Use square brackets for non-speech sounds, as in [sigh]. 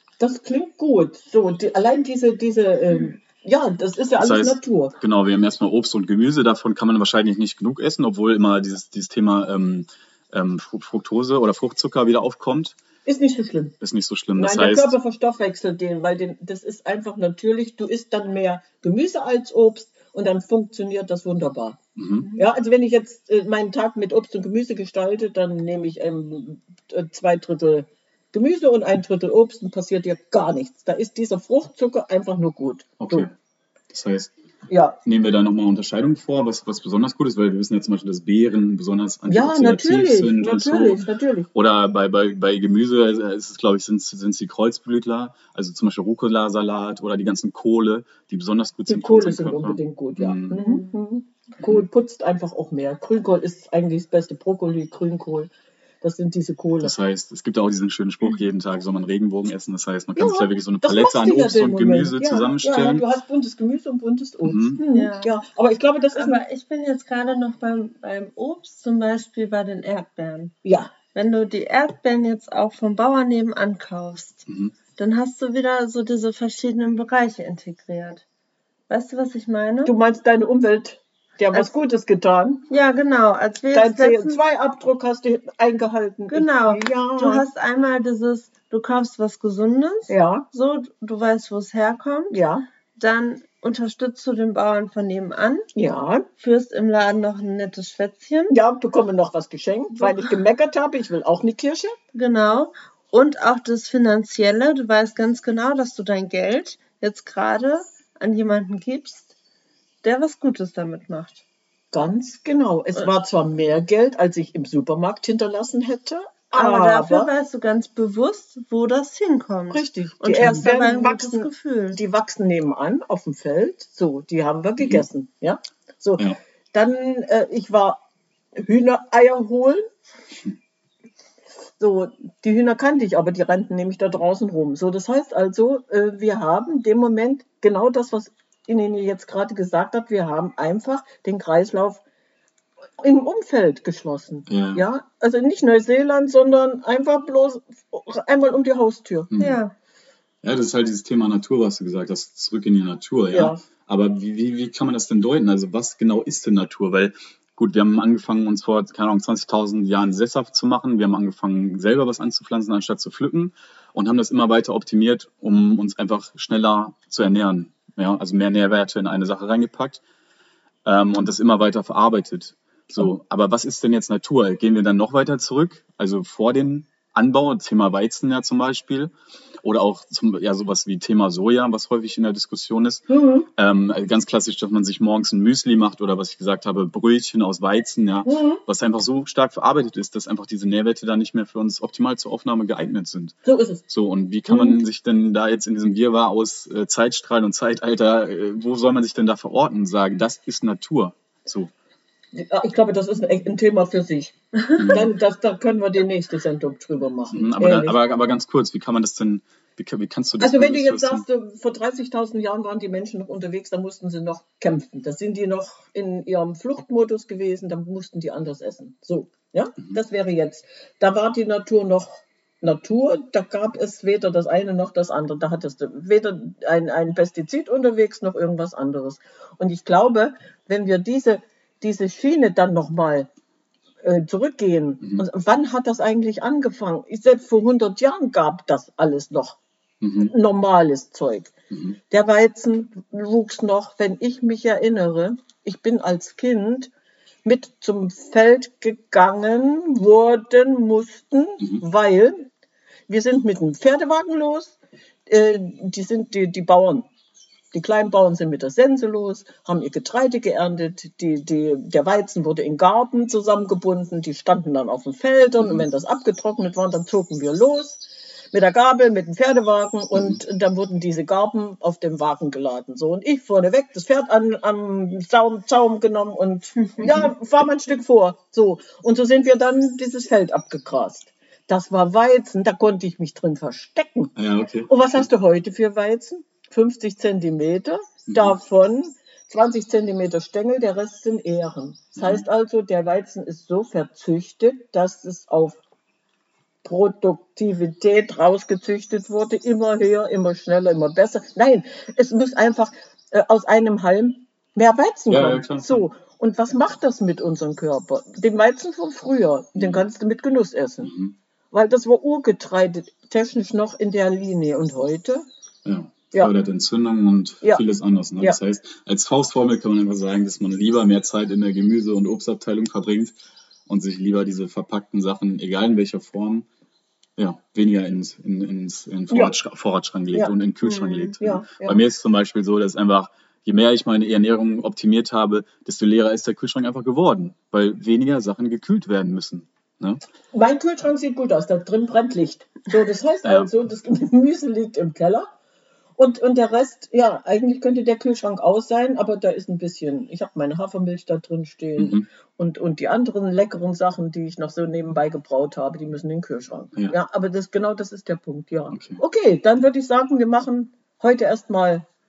das klingt gut. So, die, allein diese, diese, ähm, ja, das ist ja Das alles heißt, Natur. Genau, wir haben erstmal Obst und Gemüse, davon kann man wahrscheinlich nicht genug essen, obwohl immer dieses, dieses Thema ähm, ähm, Fru- Fructose oder Fruchtzucker wieder aufkommt. Ist nicht so schlimm. Ist nicht so schlimm. Das Nein, heißt, der Körper verstoffwechselt den, weil den, das ist einfach natürlich, du isst dann mehr Gemüse als Obst und dann funktioniert das wunderbar. Mhm, Ja, also wenn ich jetzt äh, meinen Tag mit Obst und Gemüse gestalte, dann nehme ich ähm, äh, zwei Drittel Gemüse und ein Drittel Obst und passiert dir gar nichts. Da ist dieser Fruchtzucker einfach nur gut. okay. Das heißt, ja, nehmen wir da nochmal Unterscheidungen vor, was, was besonders gut ist, weil wir wissen ja zum Beispiel, dass Beeren besonders ja antioxidativ natürlich, sind und so. natürlich, natürlich. Oder bei, bei, bei Gemüse ist es, glaube ich, sind es die Kreuzblütler, also zum Beispiel Rucola-Salat oder die ganzen Kohle, die besonders gut Die sind. für Kohle sind unbedingt gut, ja. Mhm. Mhm. Kohl putzt einfach auch mehr. Grünkohl ist eigentlich das beste. Brokkoli, Grünkohl, das sind diese Kohle. Das heißt, es gibt auch diesen schönen Spruch, jeden Tag soll man Regenbogen essen. Das heißt, man kann Ja, sich da wirklich so eine Palette an Obst und. Gemüse ja, zusammenstellen. Ja, du hast buntes Gemüse und buntes Obst. Mhm. Mhm. Ja. Ja. aber ich glaube, das ist Aber ich bin jetzt gerade noch beim, beim Obst, zum Beispiel bei den Erdbeeren. ja, Wenn du die Erdbeeren jetzt auch vom Bauern nebenan kaufst, Mhm. dann hast du wieder so diese verschiedenen Bereiche integriert. Weißt du, was ich meine? du meinst deine Umwelt, der was Als- Gutes getan. ja, genau. Als wir Dein jetzt letztens, CO2-Abdruck hast du eingehalten. Genau. Ja. du hast einmal dieses, du kaufst was Gesundes, ja, so, du weißt, wo es herkommt, ja, dann unterstützt du den Bauern von nebenan, ja. führst im Laden noch ein nettes Schwätzchen, Ja, bekomme noch was geschenkt, weil ich gemeckert habe. Ich will auch eine Kirsche. genau. Und auch das Finanzielle, du weißt ganz genau, dass du dein Geld jetzt gerade an jemanden gibst, der was Gutes damit macht. Ganz genau. Es war zwar mehr Geld, als ich im Supermarkt hinterlassen hätte, Aber, aber, dafür weißt du ganz bewusst, wo das hinkommt. richtig. Und die ein Erdbeeren gutes wachsen, Gefühl. die wachsen nebenan auf dem Feld. So, die haben wir gegessen. Ja. So, Ja. dann äh, ich war Hühnereier holen. So, die Hühner kannte ich, aber die rannten nämlich da draußen rum. So, das heißt also, äh, wir haben in dem Moment genau das, was Ihnen jetzt gerade gesagt hat, wir haben einfach den Kreislauf im Umfeld geschlossen. Ja. Ja, also nicht Neuseeland, sondern einfach bloß einmal um die Haustür. Mhm. Ja. Ja, das ist halt dieses Thema Natur, was du gesagt hast, zurück in die Natur, ja. Ja. Aber wie, wie, wie kann man das denn deuten? Also was genau ist denn Natur? Weil, gut, wir haben angefangen, uns vor, keine Ahnung, 20.000 Jahren sesshaft zu machen. Wir haben angefangen, selber was anzupflanzen, anstatt zu pflücken und haben das immer weiter optimiert, um uns einfach schneller zu ernähren. Ja, also mehr Nährwerte in eine Sache reingepackt ähm, und das immer weiter verarbeitet. So, aber was ist denn jetzt Natur? Gehen wir dann noch weiter zurück? Also vor den Anbau, Thema Weizen ja zum Beispiel, oder auch zum, ja sowas wie Thema Soja, was häufig in der Diskussion ist. Mhm. Ähm, ganz klassisch, dass man sich morgens ein Müsli macht oder was ich gesagt habe, Brötchen aus Weizen, ja, Mhm. was einfach so stark verarbeitet ist, dass einfach diese Nährwerte da nicht mehr für uns optimal zur Aufnahme geeignet sind. So ist es. So, und wie kann man sich denn da jetzt in diesem Wirrwarr aus äh, Zeitstrahl und Zeitalter, äh, wo soll man sich denn da verorten und sagen, das ist Natur? So. Ich glaube, das ist ein, ein Thema für sich. [laughs] Dann, das, da können wir die nächste Sendung drüber machen. Mhm, Aber, Ehrlich. aber, aber ganz kurz, wie kann man das denn, wie, wie kannst du das also wenn du jetzt sagst, vor 30.000 Jahren waren die Menschen noch unterwegs, da mussten sie noch kämpfen. Da sind die noch in ihrem Fluchtmodus gewesen, da mussten die anders essen. So, ja, Mhm. das wäre jetzt. Da war die Natur noch Natur, da gab es weder das eine noch das andere. Da hattest du weder ein, ein Pestizid unterwegs noch irgendwas anderes. Und ich glaube, wenn wir diese, diese Schiene dann nochmal äh, zurückgehen, Mhm. und wann hat das eigentlich angefangen? Ich, selbst vor 100 Jahren gab das alles noch Mhm, normales Zeug. mhm, Der Weizen wuchs noch, wenn ich mich erinnere. Ich bin als Kind mit zum Feld gegangen worden mussten, Mhm. weil wir sind mit einem Pferdewagen los. Äh, die sind die, die Bauern. Die kleinen Bauern sind mit der Sense los, haben ihr Getreide geerntet. Die, die, der Weizen wurde in Garten zusammengebunden. Die standen dann auf den Feldern. Und wenn das abgetrocknet war, dann zogen wir los mit der Gabel, mit dem Pferdewagen und dann wurden diese Garben auf dem Wagen geladen. So und ich vorneweg, das Pferd an, am Zaum, Zaum genommen und [laughs] ja, fahr mal ein Stück vor. So und so sind wir dann dieses Feld abgegrast. Das war Weizen, da konnte ich mich drin verstecken. Ja, okay. Und was hast du heute für Weizen? 50 Zentimeter, davon 20 Zentimeter Stängel, der Rest sind Ähren. Das heißt also, der Weizen ist so verzüchtet, dass es auf Produktivität rausgezüchtet wurde, immer höher, immer schneller, immer besser. Nein, es muss einfach äh, aus einem Halm mehr Weizen Ja, ja, kommen. klar. so, und was macht das mit unserem Körper? Den Weizen von früher, den kannst du mit Genuss essen. Mhm. Weil das war Urgetreide, technisch noch in der Linie. Und heute? Ja. Ja. Fördert Entzündungen und Ja. vieles anderes. Ne? Das heißt, als Faustformel kann man einfach sagen, dass man lieber mehr Zeit in der Gemüse- und Obstabteilung verbringt und sich lieber diese verpackten Sachen, egal in welcher Form, ja, weniger ins, in, ins in den Vorratsch Vorratsschrank legt und in den Kühlschrank Mhm. legt. Ja. Bei mir ist es zum Beispiel so, dass einfach, je mehr ich meine Ernährung optimiert habe, desto leerer ist der Kühlschrank einfach geworden, weil weniger Sachen gekühlt werden müssen. Ne? Mein Kühlschrank sieht gut aus, da drin brennt Licht. So, das heißt Ja. also, das Gemüse liegt im Keller. Und, und der Rest, ja, eigentlich könnte der Kühlschrank aus sein, aber da ist ein bisschen, ich habe meine Hafermilch da drin stehen Mhm. und, und die anderen leckeren Sachen, die ich noch so nebenbei gebraut habe, die müssen in den Kühlschrank. Ja. Ja, aber das, genau das ist der Punkt, ja. Okay. Okay, dann würde ich sagen, wir machen heute erstmal